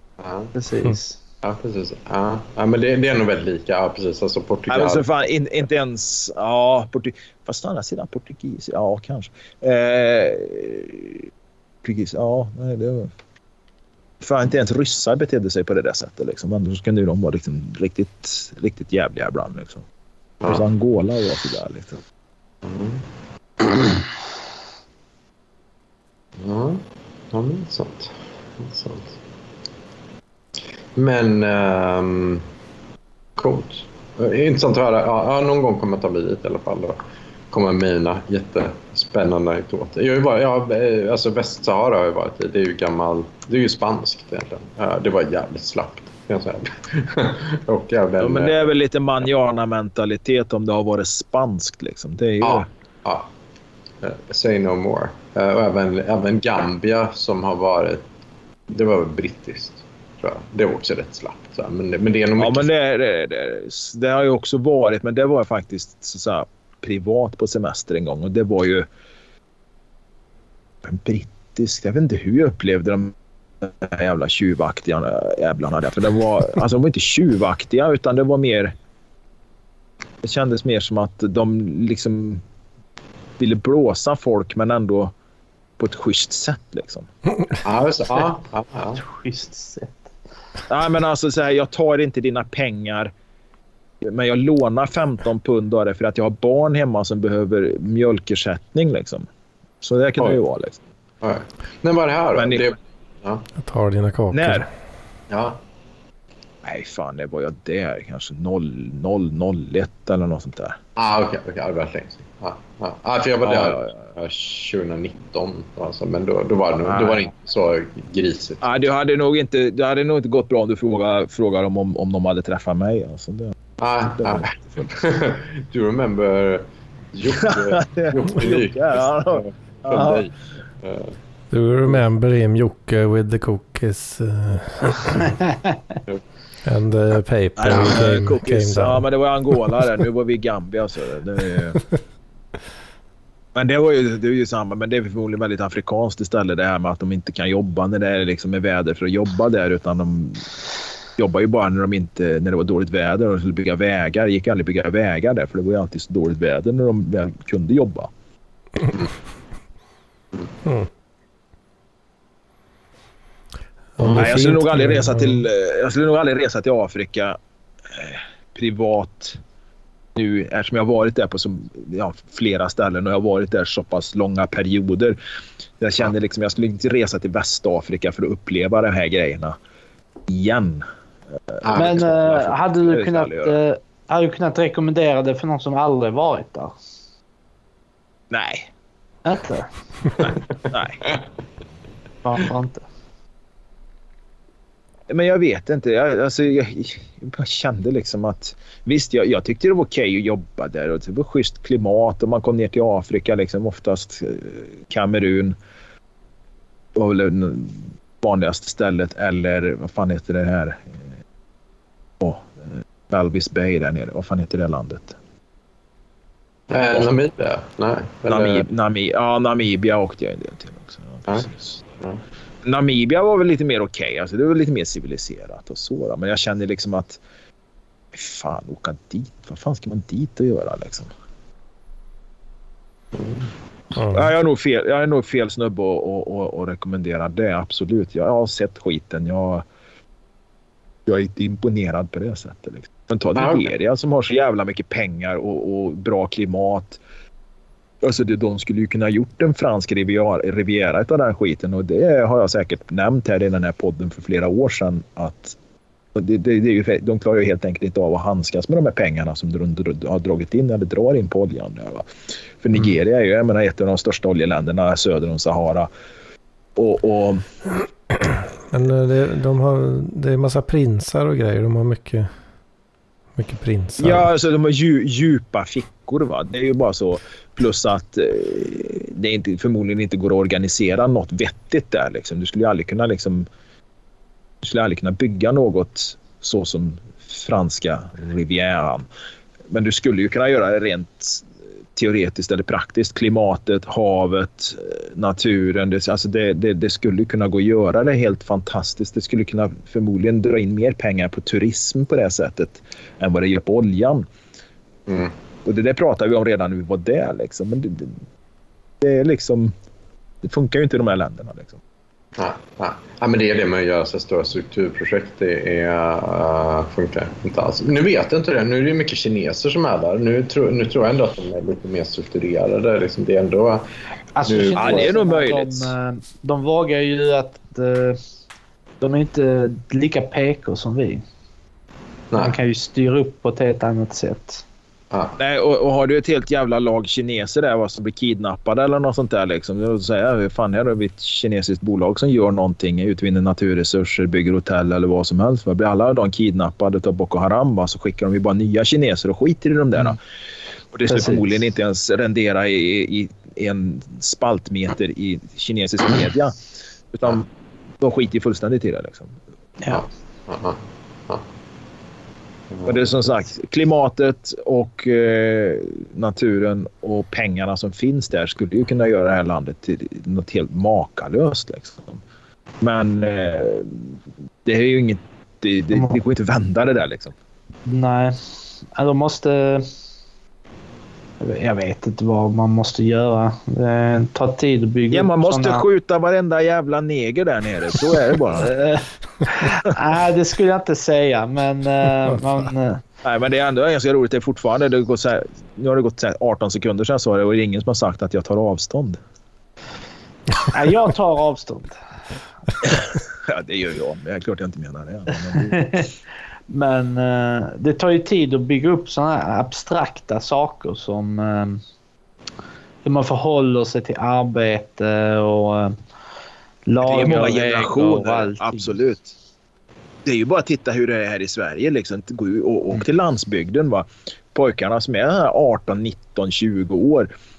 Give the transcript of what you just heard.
Ja, Precis. ja, precis. Ja, ja, men det, det är nog väldigt lika. Ja, precis. Alltså Portugal. men så fan, in, inte ens... Ja, portug, fast å andra sidan portugis. Ja, kanske. Eh, portugis, ja. Nej, det var... Fan, inte ens ryssar betedde sig på det där sättet. Liksom. Så kunde ju de vara liksom riktigt, riktigt jävliga ibland. Liksom. Och så Ja. Angola var sådär. Liksom. Mm. Ja, ja men det är sant. Det är sant. Men... Um, coolt. Intressant att höra. Ja, ja, någon gång kommer jag ta mig dit i alla fall. Och kommer mina jättespännande anekdoter. Jag har varit, ja, eh, alltså Västsahara har jag varit i. Det är ju gammal... Det är ju spanskt egentligen. Det var jävligt slappt. Kan jag säga. och även, Ja, men det är väl lite manjana-mentalitet om det har varit spanskt. Liksom. Det är ju... Ja, ja. Eh, say no more. Eh, och även, även Gambia som har varit... Det var väl brittiskt. Det var också rätt slappt. Men, det- men det är nog Ja, mycket... men det, det, det, det har ju också varit, men det var faktiskt så, så här, privat på semester en gång och det var ju en brittisk, jag vet inte hur jag upplevde de här jävla tjuvaktiga jävlarna där. För det var, alltså de var inte tjuvaktiga utan det var mer, det kändes mer som att de liksom ville blåsa folk men ändå på ett schysst sätt liksom. Det. Ja, ja, ja. Schysst sätt. Nej, men alltså så här, jag tar inte dina pengar. Men jag lånar 15 pund av det för att jag har barn hemma som behöver mjölkersättning. Liksom. Så det kan det ju Oj. vara. Liksom. Ja. När var det här då? Men det- det, Jag tar dina kakor. När? ja. Nej, fan, det var jag där. Kanske 0, 0, 01 eller något sånt där. Ah, okej. okej. Ja, det var länge. Ja, ja. Ah, för jag var Ja, där ja, ja. eh, 2019. Alltså, men då, då, var det, nog- då var det inte så grisigt. Nej, det hade nog inte, det hade nog inte gått bra om du frågar, frågar dem om, om de hade träffat mig. Alltså, det, Ah, ah. Do you remember Jocke Jocke? Ja, ja. Ja. dig. Eh, Do you remember him Jocke with the cookies? Uh, and the paper var came, cookies. came Ja, men det var Angola där. Nu var vi i Gambia. Så det, är- Men det, var ju, det är ju samma, men det är förmodligen väldigt afrikanskt istället det här med att de inte kan jobba när det är liksom är väder för att jobba där utan de jobbar ju bara när, de inte, när det var dåligt väder och de skulle bygga vägar. Det gick aldrig att bygga vägar där för det var ju alltid så dåligt väder när de väl kunde jobba. Mm. Nej, jag skulle nog aldrig resa till, jag skulle nog aldrig resa till Afrika eh, privat nu eftersom jag har varit där på så, ja, flera ställen och jag har varit där så pass långa perioder. Jag känner liksom jag skulle inte resa till Västafrika för att uppleva de här grejerna igen. Ja, Men äh, hade, du kunnat, äh, hade du kunnat rekommendera det för någon som aldrig varit där? Nej. Inte? Nej. Nej. Varför inte? Men jag vet inte. Jag, alltså, jag, jag kände liksom att... Visst, jag, jag tyckte det var okej okay att jobba där. Och det var schysst klimat och man kom ner till Afrika, liksom, oftast eh, Kamerun. var väl vanligaste stället. Eller vad fan heter det här? Balvis Bay där nere. Vad fan heter det landet? Eh, Namibia? Nej. Namib, Namib, ja, Namibia åkte jag en del till också. Ja, ja. Namibia var väl lite mer okej. Okay. Alltså, det var lite mer civiliserat och så. Då. Men jag känner liksom att... Fan, åka dit. Vad fan ska man dit och göra liksom? Mm. Jag, är nog fel, jag är nog fel snubbe att rekommendera det. Absolut. Jag har sett skiten. Jag, jag är inte imponerad på det sättet. Liksom. Men ta Nigeria som har så jävla mycket pengar och, och bra klimat. Alltså det, de skulle ju kunna gjort en fransk riviera, riviera av den skiten och det har jag säkert nämnt här i den här podden för flera år sedan att det, det, det är ju, de klarar ju helt enkelt inte av att handskas med de här pengarna som de har dragit in eller drar in på oljan. Va? För mm. Nigeria är ju jag menar, ett av de största oljeländerna söder om Sahara. Och, och... Men eh, det, de har, det är massa prinsar och grejer. De har mycket, mycket prinsar. Ja, alltså de har dju, djupa fickor. Va? Det är ju bara så. Plus att eh, det inte, förmodligen inte går att organisera något vettigt där. Liksom. Du skulle ju aldrig kunna liksom, du skulle aldrig kunna bygga något så som franska rivieran. Men du skulle ju kunna göra det rent teoretiskt eller praktiskt. Klimatet, havet, naturen. Det, alltså det, det, det, skulle kunna gå att göra det helt fantastiskt. Det skulle kunna förmodligen dra in mer pengar på turism på det sättet än vad det gör på oljan. Mm. Och det där pratar vi om redan när vi var där. Liksom. Men det, det, det, är liksom, det funkar ju inte i de här länderna. Liksom. Ja, ja. ja, men det är det med att göra så stora strukturprojekt. Det är, uh, funkar inte alls. Nu vet jag inte det. Nu är det mycket kineser som är där. Nu, tro, nu tror jag ändå att de är lite mer strukturerade. Liksom det är ändå... Alltså, nu, ja, det är nog möjligt. De, eh, de vågar ju att... Uh, de är inte lika PK som vi. Nej. Man kan ju styra upp på ett helt annat sätt. Ah. Nej, och, och, har du ett helt jävla lag kineser där som blir kidnappade eller något sånt där. Liksom, då säger jag, fan här har vi ett kinesiskt bolag som gör någonting, utvinner naturresurser, bygger hotell eller vad som helst. Blir alla de kidnappade av Boko Haram va, så skickar de ju bara nya kineser och skiter i de där. Mm. Och det skulle förmodligen inte ens rendera i, i, i, en spaltmeter i kinesisk media. Utan de skiter fullständigt i det. Liksom. Ja. Aha. Och det är som sagt klimatet och eh, naturen och pengarna som finns där skulle ju kunna göra det här landet till något helt makalöst. Liksom. Men eh, det är ju inget... Det, det, det går inte att vända det där liksom. Nej, de måste... Jag vet inte vad man måste göra. Det tar tid att bygga Ja, man måste såna... skjuta varenda jävla neger där nere. Så är det bara. Nej, det skulle jag inte säga, men... Uh, man, uh... Nej, men det är ändå ganska roligt. Det är fortfarande... Det går så här, nu har det gått 18 sekunder sedan jag sa det och det är ingen som har sagt att jag tar avstånd. Nej, jag tar avstånd. ja, det gör jag. Det är klart jag inte menar det. Men uh, det tar ju tid att bygga upp sådana här abstrakta saker som uh, hur man förhåller sig till arbete och uh, lagar Det är många generationer, absolut. Det är ju bara att titta hur det är här i Sverige. Liksom. Gå och åk till landsbygden. Va? Pojkarna som är 18, 19, 20 år.